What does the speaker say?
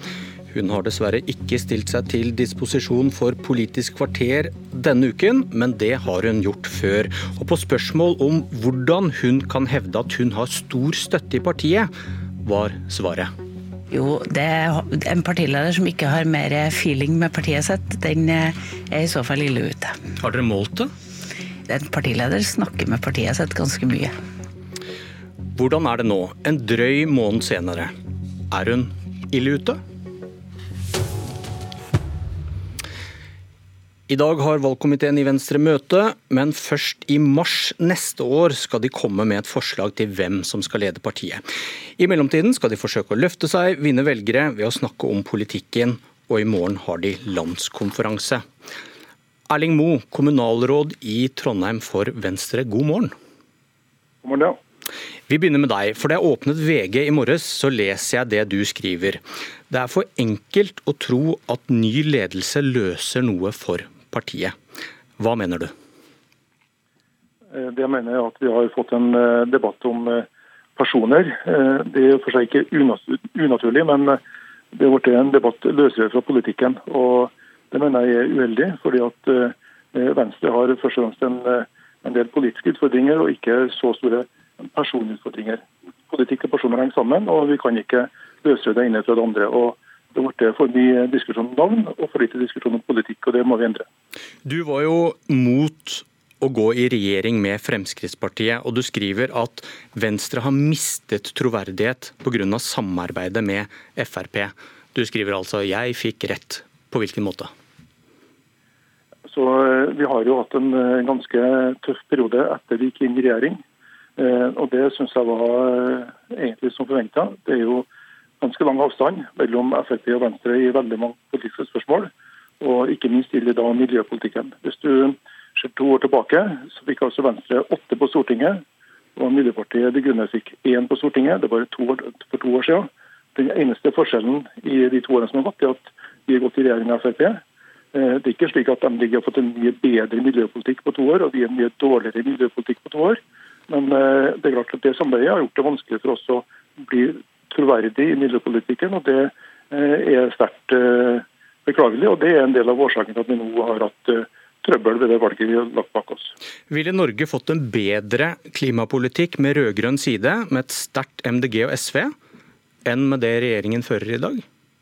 Hun har dessverre ikke stilt seg til disposisjon for Politisk kvarter denne uken, men det har hun gjort før. Og på spørsmål om hvordan hun kan hevde at hun har stor støtte i partiet, var svaret. Jo, det er en partileder som ikke har mer feeling med partiet sitt, den er i så fall ille ute. Har dere målt det? En partileder snakker med partiet sitt ganske mye. Hvordan er det nå, en drøy måned senere? Er hun ille ute? I dag har valgkomiteen i Venstre møte, men først i mars neste år skal de komme med et forslag til hvem som skal lede partiet. I mellomtiden skal de forsøke å løfte seg, vinne velgere ved å snakke om politikken, og i morgen har de landskonferanse. Erling Mo, kommunalråd i Trondheim for Venstre, god morgen. God morgen, ja. Vi begynner med deg, for da jeg åpnet VG i morges, så leser jeg det du skriver. Det er for enkelt å tro at ny ledelse løser noe for partiet. Hva mener du? Eh, det jeg mener er at vi har fått en eh, debatt om eh, personer. Det er for seg ikke unaturlig, men det har blitt en debatt løsere fra politikken. og det mener jeg er uheldig, fordi at Venstre har først og fremst en, del politiske utfordringer og ikke så store personutfordringer. Politikk og personer henger sammen, og vi kan ikke løse det ene fra det andre. og Det ble for mye diskusjon om navn og for lite diskusjon om politikk, og det må vi endre. Du var jo mot å gå i regjering med Fremskrittspartiet, og du skriver at Venstre har mistet troverdighet pga. samarbeidet med Frp. Du skriver altså 'jeg fikk rett'. På hvilken måte? Så eh, Vi har jo hatt en eh, ganske tøff periode etter vi gikk inn i regjering. Eh, og Det syns jeg var egentlig som forventa. Det er jo ganske lang avstand mellom Frp og Venstre i veldig mange politiske spørsmål. Og ikke minst gjelder da miljøpolitikken. Hvis du ser to år tilbake, så fikk altså Venstre åtte på Stortinget. Og Miljøpartiet De Grønne fikk én på Stortinget. Det var to år, for to år siden. Den eneste forskjellen i de to årene som har gått, er at vi har gått i regjering med Frp. Eh, det er ikke slik at MDG har fått en mye bedre miljøpolitikk på to år, og vi har en mye dårligere miljøpolitikk på to år. Men eh, det er klart at det samarbeidet har gjort det vanskelig for oss å bli troverdig i miljøpolitikken. og Det eh, er sterkt beklagelig, og det er en del av årsaken til at vi nå har hatt trøbbel ved det valget vi har lagt bak oss. Ville Norge fått en bedre klimapolitikk med rød-grønn side, med et sterkt MDG og SV, enn med det regjeringen fører i dag?